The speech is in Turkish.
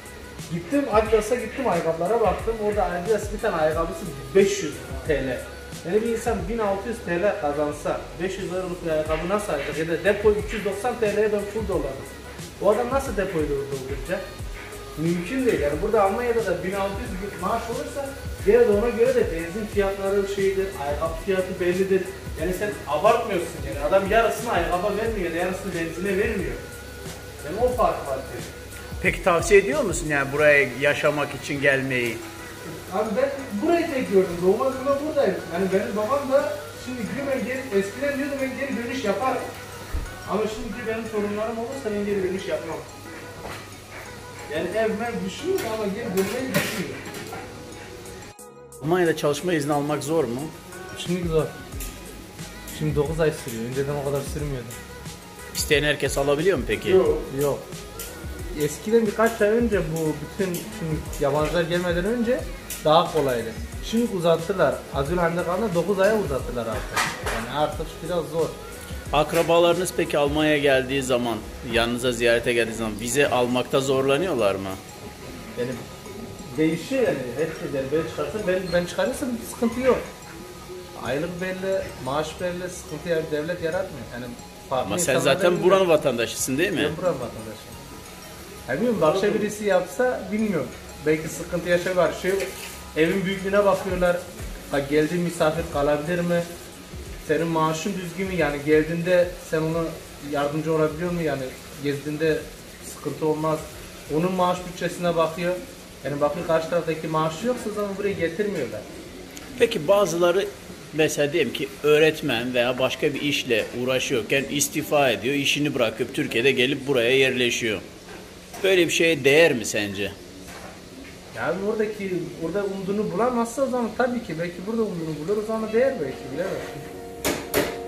Gittim Adidas'a gittim ayakkabılara baktım. Orada Adidas bir tane ayakkabısı 500 TL. Yani bir insan 1600 TL kazansa 500 euroluk bir ayakkabı nasıl alacak? Ya da depo 390 TL'ye ben full dolarım. O adam nasıl depoyu dolduracak? Mümkün değil. Yani burada Almanya'da da 1600 bir maaş olursa gene de ona göre de benzin fiyatları şeydir, ayakkabı fiyatı bellidir. Yani sen abartmıyorsun yani. Adam yarısını ayakkabı vermiyor, yarısını benzine vermiyor. Yani o fark var. Peki tavsiye ediyor musun yani buraya yaşamak için gelmeyi? Abi ben burayı tek gördüm. Doğma büyüme buradayım. Yani benim babam da şimdi ben geri, eskiden diyordu ben geri dönüş yaparım. Ama şimdi benim sorunlarım olursa ben geri dönüş yapmam. Yani evime düşüyor ama geri dönmeyi düşünmüyor. Almanya'da çalışma izni almak zor mu? Şimdi zor. Şimdi 9 ay sürüyor. Önceden o kadar sürmüyordu. İsteyen herkes alabiliyor mu peki? Yok. Eskiden birkaç ay önce bu bütün şimdi yabancılar gelmeden önce daha kolaydı. Şimdi uzattılar. Azülhan'da kalanlar 9 aya uzattılar artık. Yani artık biraz zor. Akrabalarınız peki Almanya'ya geldiği zaman, yanınıza ziyarete geldiği zaman vize almakta zorlanıyorlar mı? Yani değişiyor yani. Herkes yani ben çıkarsam ben, ben çıkarırsam sıkıntı yok. Aylık belli, maaş belli, sıkıntı yani devlet yaratmıyor. Yani Ama sen zaten buranın vatandaşısın değil mi? Ben buranın vatandaşıyım. Ya bilmiyorum başka birisi yapsa bilmiyorum. Belki sıkıntı yaşarlar. Şey, evin büyüklüğüne bakıyorlar. Ha geldiğin misafir kalabilir mi? Senin maaşın düzgün mü? Yani geldiğinde sen ona yardımcı olabiliyor mu? Yani gezdiğinde sıkıntı olmaz. Onun maaş bütçesine bakıyor. Yani bakıyor karşı taraftaki maaşı yoksa zaman buraya getirmiyorlar. Peki bazıları mesela diyelim ki öğretmen veya başka bir işle uğraşıyorken istifa ediyor, işini bırakıp Türkiye'de gelip buraya yerleşiyor. Böyle bir şeye değer mi sence? Yani oradaki orada umduğunu bulamazsa o zaman tabii ki belki burada umduğunu bulur o zaman değer belki bilemem.